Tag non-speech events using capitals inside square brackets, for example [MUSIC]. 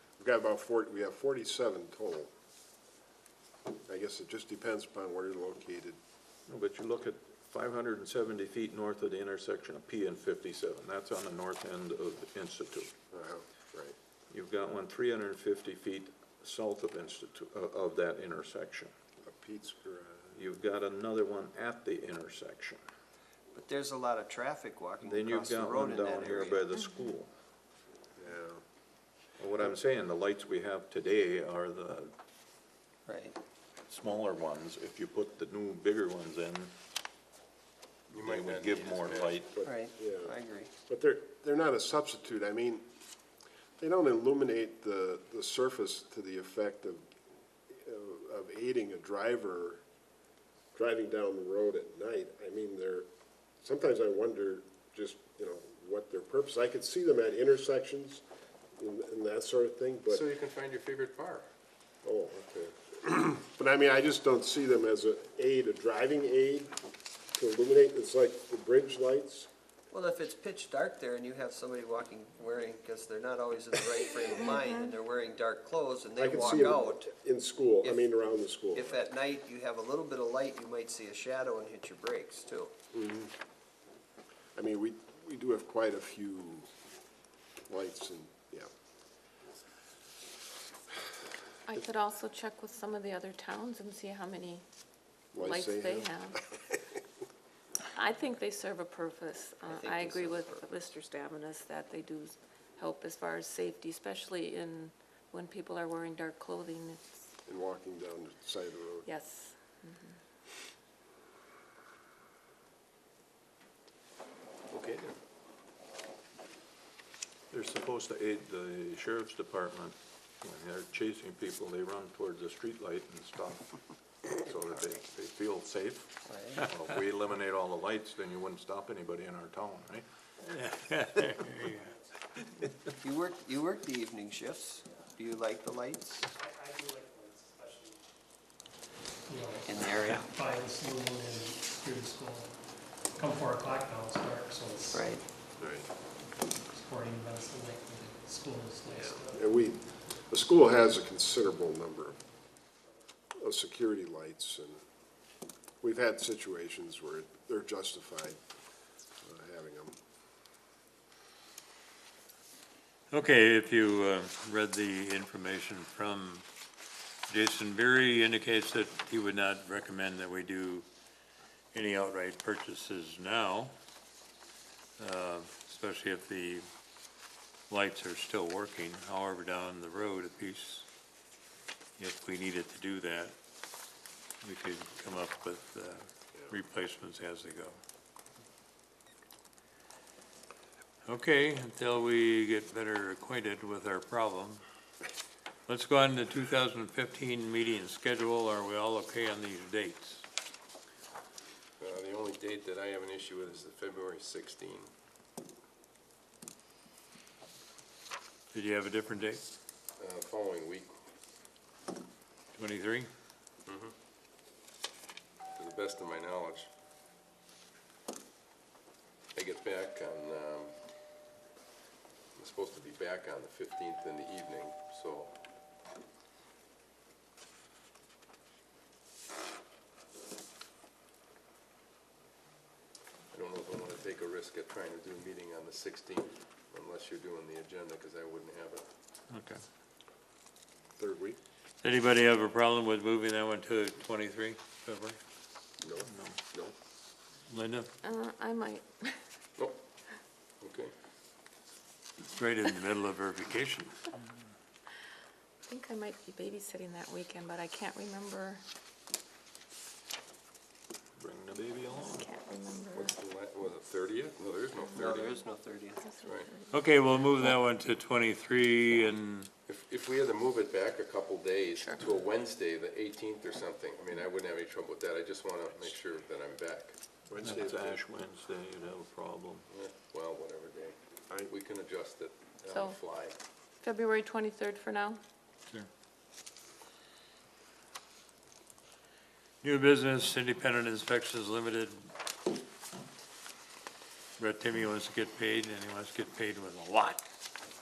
got about forty, we have forty-seven total. I guess it just depends upon where you're located. No, But you look at five hundred and seventy feet north of the intersection of P and fifty-seven, that's on the north end of Institute. Uh, Right. You've got one three hundred and fifty feet south of Institute, of, of that intersection. A Pete's Garage. You've got another one at the intersection. But there's a lot of traffic walking Then you've across the got road one in that down here by area. the school. Yeah. Well, What I'm saying, the lights we have today are the Right. smaller ones. If you put the new, bigger ones in, they would give more light. but- Right, yeah. I agree. But they're, they're not a substitute, I mean, they don't illuminate the, the surface to the effect of, of aiding a driver driving down the road at night. I mean, they're, sometimes I wonder just, you know, what their purpose, I could see them at intersections and, and that sort of thing, but, So you can find your favorite bar. oh, okay. [CLEARS THROAT] But I mean, I just don't see them as a aid, a driving aid to illuminate, it's like the bridge lights. Well, if it's pitch dark there and you have somebody walking wearing, because they're not always in the right frame of mind and they're wearing dark clothes and I they can walk see 'em out, In school, I If- mean, around the school. if at night you have a little bit of light, you might see a shadow and hit your brakes too. I mean, we, we do have quite a few lights and, yeah. I could also check with some of the other towns and see how many lights lights they have. I think they serve a purpose. Uh, think I they agree serve a with Mr. Staminus that they do help as far as safety, especially in, when people are wearing dark clothing. It's- And walking down the side of the road. Yes. Okay then. They're supposed to aid the sheriff's department. When they're chasing people, they run towards the streetlight and stop so that they, they feel safe. Right. Well, If we eliminate all the lights, then you wouldn't stop anybody in our town, right? You work, you work the evening shifts. Do you like the lights I, I do like lights, especially in the area? by the school and through the school. Come four o'clock now, it's dark, so it's Right. sporting events and like the school's nice. And we, the school has a considerable number of- of security lights and we've had situations where they're justified uh, having them. Okay, if you uh, read the information from Jason Berry indicates that he would not recommend that we do any outright purchases now, uh, especially if the lights are still working, however down the road a piece, if we needed to do that, we could come up with uh, replacements as they go. Okay, until we get better acquainted with our problem. Let's go on to 2015 meeting schedule. Are we all okay on these dates? Uh, the only date that I have an issue with is the February sixteen. Did you have a different date? Uh, following week, 23? to the best of my knowledge. I get back on, um, I'm supposed to be back on the fifteenth in the evening, so. I don't know if I wanna take a risk at trying to do a meeting on the sixteenth, unless you're doing the agenda, cause I wouldn't have it. Okay. Third week? Anybody have a problem with moving that one to 23 February? No, no. Linda, Uh, I might, Nope. Okay. right in the middle of her vacation. I think I might be babysitting that weekend, but I can't remember, Bring the baby along. can't remember. What's the, la- was it thirtieth? No, there is no No, there thirtieth. is no thirtieth. right. Okay, we'll move that one to 23 and, If, if we had to move it back a couple days to a Wednesday, the eighteenth or something, I mean, I wouldn't have any trouble with that. I just wanna make sure that I'm back. Wednesday, It's the Ash Wednesday, you'd have a problem. Eh, Well, whatever day. We can adjust it on So- the fly. February 23rd for now? new business, independent inspections limited. Brett Timmy wants to get paid and he wants to get paid with a lot.